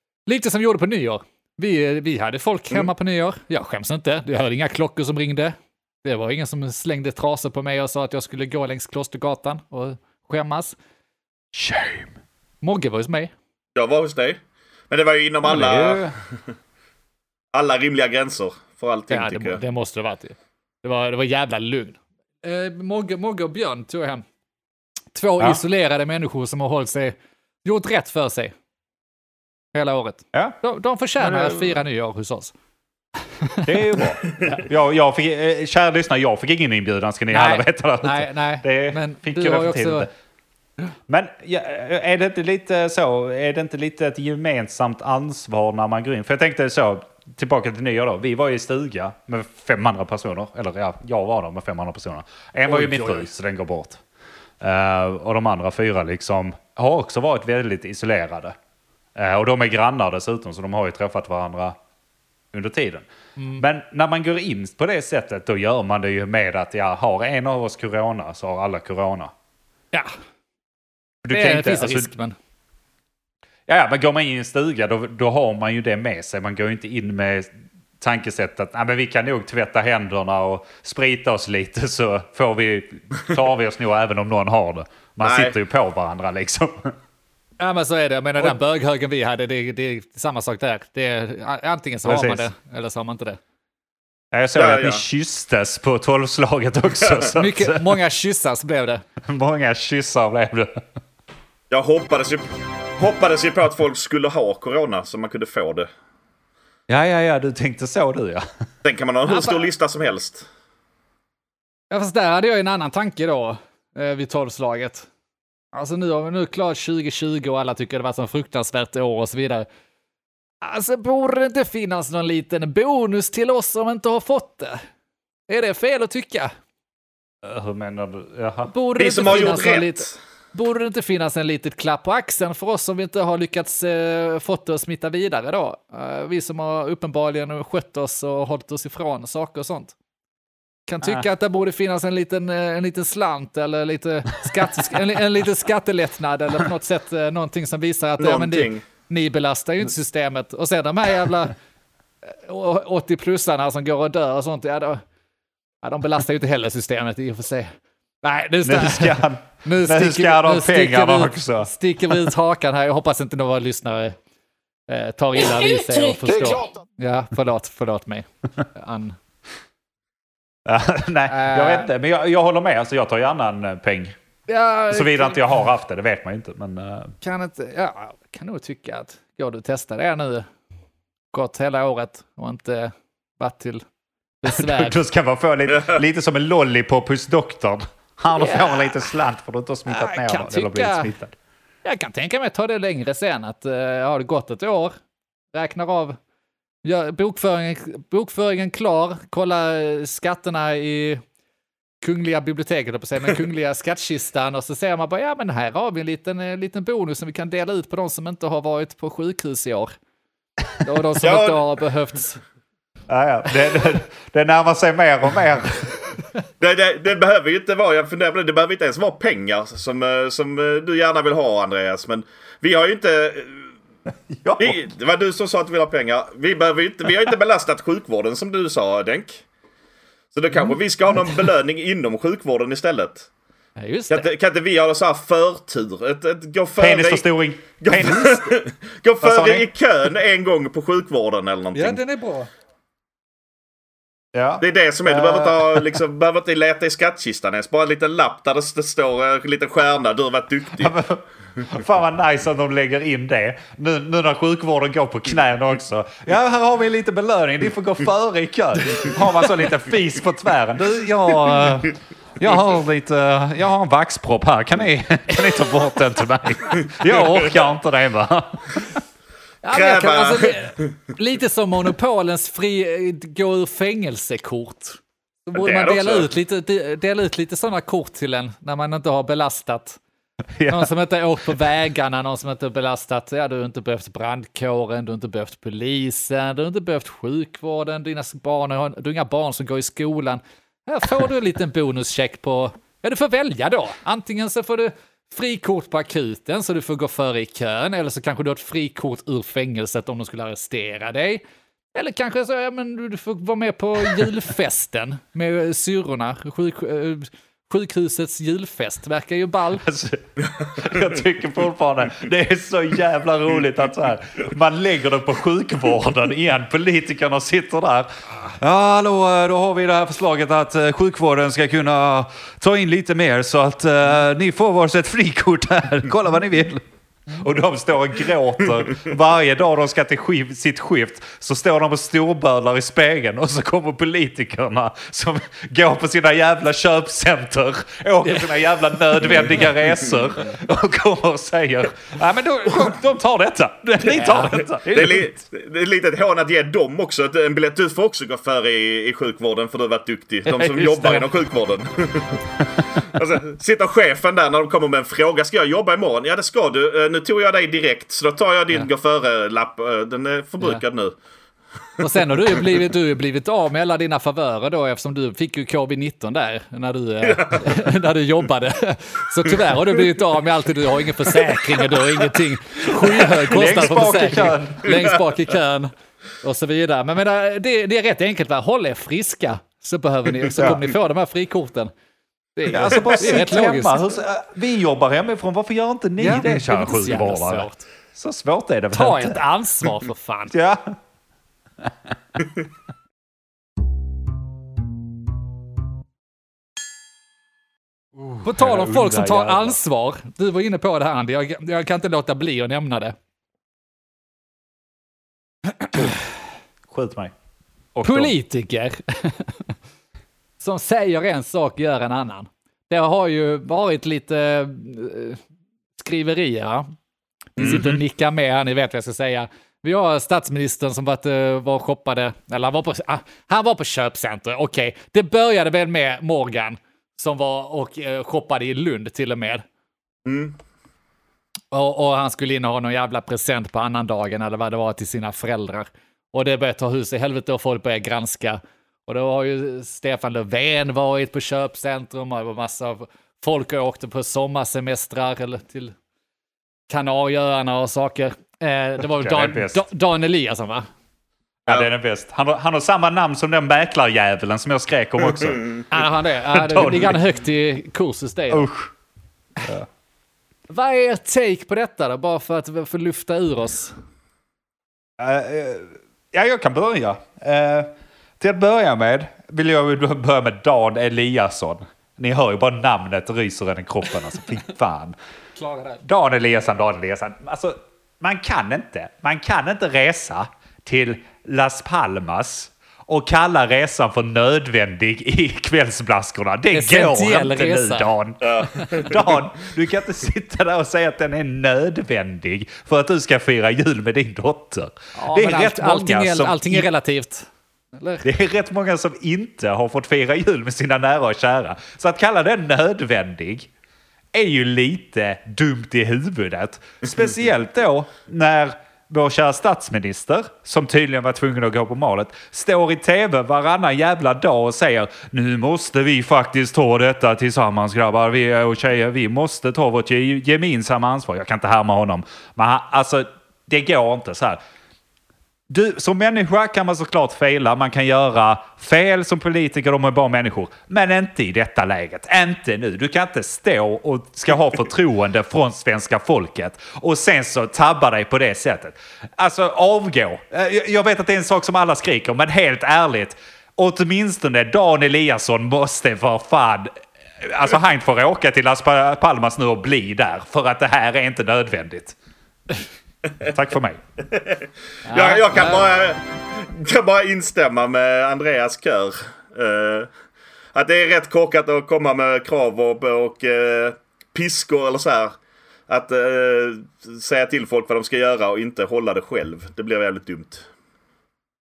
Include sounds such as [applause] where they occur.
Lite som vi gjorde på nyår. Vi, vi hade folk hemma på nyår. Jag skäms inte. Jag hörde inga klockor som ringde. Det var ingen som slängde trasor på mig och sa att jag skulle gå längs Klostergatan och skämmas. Shame. Mogge var hos mig. Jag var hos dig. Men det var ju inom Ja, alla, ju- [laughs] alla rimliga gränser för allting Ja, tycker det, jag. det måste det ha varit. Det var, det var jävla lugn. Eh, Mogge, Mogge och Björn tog jag hem. Två Ja. isolerade människor som har hållit sig, gjort rätt för sig. Hela året. Ja, De, de förtjänar Men att fira nyår hos oss. [laughs] det är ju bra. [laughs] jag, jag fick, eh, kära lyssnare, jag fick ingen inbjudan ska ni Nej. alla veta. Där. Nej, nej. Det men fick du jag har ju också... inte. Men ja, är det inte lite så, är det inte lite ett gemensamt ansvar när man går in? För jag tänkte så, tillbaka till nyår då. Vi var i stuga med 500 personer. Eller ja, jag var där med 500 personer. En var ju min oj, fru, så den går bort. Eh, och de andra fyra liksom har också varit väldigt isolerade. Eh, och de är grannar dessutom, så de har ju träffat varandra under tiden. Mm. Men när man går in på det sättet, då gör man det ju med att ja, har en av oss corona så har alla corona. Ja, Du det kan är, inte, finns en alltså, risk, men... Ja, men går man in i en stuga då, då har man ju det med sig. Man går ju inte in med tankesättet att "Nej, men vi kan nog tvätta händerna och sprita oss lite så får vi, klarar vi oss nog även om någon har det. Man Nej. sitter ju på varandra liksom. Ja men så är det, jag menar den böghögen vi hade, det, det är samma sak där. Det är, antingen så har man Precis. det, eller så har man inte det. Jag såg Ja, att ni ja. kysstes på tolvslaget också. [laughs] Så Mycket, att, många kyssas blev det. [laughs] många kyssar blev det. Jag hoppades ju, hoppades ju på att folk skulle ha corona så man kunde få det. Ja, ja, ja, du tänkte så du ja. [laughs] Sen kan man ha en hur Ja, stor lista som helst. Ja fast där hade jag en annan tanke då, eh, vid tolvslaget. Alltså nu har vi nu klart 2020 och alla tycker det var så fruktansvärt år och så vidare. Alltså borde det inte finnas någon liten bonus till oss som inte har fått det? Är det fel att tycka? Hur menar du? Jaha. Borde Vi inte som har finnas gjort rätt. lit- Borde det inte finnas en litet klapp på axeln för oss som vi inte har lyckats eh, fått det att smitta vidare då? Eh, vi som har uppenbarligen skött oss och hållit oss ifrån saker och sånt. Kan tycka att det borde finnas en liten, eh, en liten slant eller lite skatt, en, en liten skattelättnad eller på något sätt eh, någonting som visar att ja, men det, Någonting. ni belastar ju inte systemet. Och sen de här jävla eh, 80-plussarna som går och dör och sånt, ja, då, ja, de belastar ju inte heller systemet i och för sig. Nej, nu, Nu ska [laughs] nu nu ska de nu sticker pengarna vi ut, också. Sticker vi ut hakan här. Jag hoppas inte några lyssnare eh, tar illa vid sig och förstår. Ja, förlåt, förlåt mig. [laughs] An, [laughs] nej, jag vet inte. Men jag, jag håller med. Alltså, jag tar gärna en eh, peng. ja, Såvida inte jag har haft det, det vet man ju inte. Men, eh, kan inte, ja, kan nog tycka att går du och testar det nu, gått hela året och inte varit till besvär. [laughs] då ska man få lite, [laughs] lite som en lollipop hos doktorn. Han Ja. får en liten slant för att du inte har smittat Jag ner kan någon, eller blivit tycka- smittad. Jag kan tänka mig att ta det längre sen, att uh, har det gått ett år, räknar av, gör bokföringen, bokföringen klar, kolla eh, skatterna i Kungliga biblioteket, på säga, men Kungliga [laughs] skattkistan och så ser man bara, ja men här har vi en liten, eh, liten bonus som vi kan dela ut på de som inte har varit på sjukhus i år. Och de som [laughs] Ja. inte har behövts. Ja, ja. Det, det, det närmar sig mer och mer. [laughs] Det, det, det behöver ju inte vara, jag funderar på det, det behöver inte ens vara pengar som, eh, som du gärna vill ha Andreas. Men vi har ju inte... [laughs] Ja. Vi, det var du som sa att du vill ha pengar. Vi, behöver inte, vi har inte belastat sjukvården som du sa Denk. Så då kanske vi ska ha någon belöning inom sjukvården istället. Ja, just Kan det. inte, kan inte vi ha så här förtur? Ett, ett, gå före, Penisförstoring. [laughs] gå, Penis. gå före i kön en gång på sjukvården eller någonting. är bra. Ja. Det är det som är. Du behöver inte, ha, liksom, behöver inte leta i skattkistan ens. Bara en liten lapp där det, står eh, en liten stjärna. Du har varit duktig. Fan vad nice att de lägger in det. Nu, nu när sjukvården går på knäna också. Ja, här har vi lite belöning. Ni får gå före i kön. Har man så lite fis på tvären. Du, jag, eh, jag har lite, jag har en vaxpropp här. Kan ni, kan ni ta bort den till mig? Jag orkar inte det va? Ja, jag kan, alltså, li- lite som monopolens fri, gå ur fängelsekort. Då borde Det man det dela också. ut, lite, de- dela ut lite sådana kort till en när man inte har belastat. Ja. Någon som inte har åkt på vägarna, någon som inte har belastat, ja du har inte behövt brandkåren, du har inte behövt polisen, du har inte behövt sjukvården, dina barn du har inga barn som går i skolan. Här får du en liten bonuscheck på, ja du får välja då. Antingen så får du frikort på akuten så du får gå före i kön, eller så kanske du har ett frikort ur fängelset om de skulle arrestera dig. Eller kanske så, ja men du får vara med på julfesten med syrrorna, sjuk, eh, sjukhusets julfest, verkar ju ball. [laughs] Alltså, jag tycker fortfarande det är så jävla roligt att så här, man lägger det på sjukvården igen. Politikerna sitter där. Ja, hallå, då har vi det här förslaget att eh, sjukvården ska kunna ta in lite mer så att uh, ni får varsitt frikort här. Kolla vad ni vill. Och de står och gråter varje dag de ska till skift, sitt skift. Så står de och storbölar i spegeln och så kommer politikerna som går på sina jävla köpcenter, åker sina jävla nödvändiga resor och kommer och säger ja men de, de, tar detta. [laughs] Ni tar detta. Det är, li, det är lite ett hån att ge dem också en biljett. Du får också gå före i, i sjukvården för du har varit duktig. De som [laughs] jobbar det. inom sjukvården. [laughs] alltså, sitter chefen där när de kommer med en fråga. Ska jag jobba imorgon? Ja det ska du. Eh, Nu tog jag dig direkt så då tar jag din gå före-lapp. Eh, Den är förbrukad nu. [laughs] Och sen har du ju blivit, du blivit av med alla dina favörer då eftersom du fick ju covid-19 där när du, eh, [laughs] när du jobbade. [laughs] Så tyvärr har du blivit av med allt. Du har ingen försäkring och du har ingenting. Skyhög kostnad för försäkring. Längst bak i kön. Och så vidare. Men, men det, det är rätt enkelt va? Håll er friska så behöver ni, så Ja. kommer ni få de här frikorten. Det är, Alltså bara sitt hemma. Hur- Vi jobbar hemifrån. Varför gör inte ni Ja, det kära inte så jävla sjukvårdare? svårt. Så svårt är det väl Ta inte? ett ansvar för fan. [laughs] Ja. [laughs] På tal om folk som tar ansvar. Du var inne på det här Andy, jag, jag kan inte låta bli att nämna det. Skjut mig. Och. Politiker [laughs] som säger en sak gör en annan. Det har ju varit lite eh, skriverier. va? Ni sitter och nickar med här, ni vet vad jag ska säga. Vi har statsministern som varit, eh, var och shoppade, eller han var på, ah, han var på köpcenter, okej. Det började väl med Morgan som var och eh, shoppade i Lund till och med. Mm. Och, och han skulle in och ha någon jävla present på annandagen eller vad det var till sina föräldrar. Och det började ta hus i helvete och folk började granska. Och då har ju Stefan Löfven varit på köpcentrum och det var massa av folk åkte på sommarsemestrar eller till Kanarieöarna och saker. Eh, det var väl Ja, Dan. Dan, Dan Eliasson va? Ja, det är den bäst. Han har, han har samma namn som den mäklarjävulen som jag skrek om också. [laughs] Ja, han det. Ja, det ligger han högt i kursus det. Usch. Vad är ert take på detta då? Bara för att få lyfta ur oss. Eh, eh, ja, jag kan börja. Till att börja med vill jag börja med Dan Eliasson. Ni hör ju bara namnet ryser en i kroppen. Alltså, fy fan. Dan Eliasson, Dan Eliasson. Alltså, man kan inte, man kan inte resa till Las Palmas och kalla resan för nödvändig i kvällsblaskorna. Det går Essentiell inte resa. nu Dan. Dan, du kan inte sitta där och säga att den är nödvändig för att du ska fira jul med din dotter. Ja, det är rätt allt, allting, många är, som allting är relativt. Eller? det är rätt många som inte har fått fira jul med sina nära och kära. Så att kalla den nödvändig är ju lite dumt i huvudet. Speciellt då när vår kära statsminister, som tydligen var tvungen att gå på malet, står i tv varannan jävla dag och säger nu måste vi faktiskt ta detta tillsammans grabbar vi och tjejer. Vi måste ta vårt gemensamma ansvar. Jag kan inte härma honom. Men alltså, det går inte så här. Du, som människa kan man såklart fejla, man kan göra fel som politiker, de är bara människor. Men inte i detta läget, inte nu. Du kan inte stå och ska ha förtroende från svenska folket och sen så tabba dig på det sättet. Alltså avgå. Eh, jag- vet att det är en sak som alla skriker, men helt ärligt, åtminstone Dan Eliasson måste för fan Alltså han får åka till Las Palmas nu och bli där, för att det här är inte nödvändigt. [laughs] Tack för mig. jag, jag kan, bara, kan bara instämma med Andreas kör. Eh, att det är rätt korkat att komma med krav och, och eh, piskor eller så här. Att eh, säga till folk vad de ska göra och inte hålla det själv. Det blir jävligt dumt.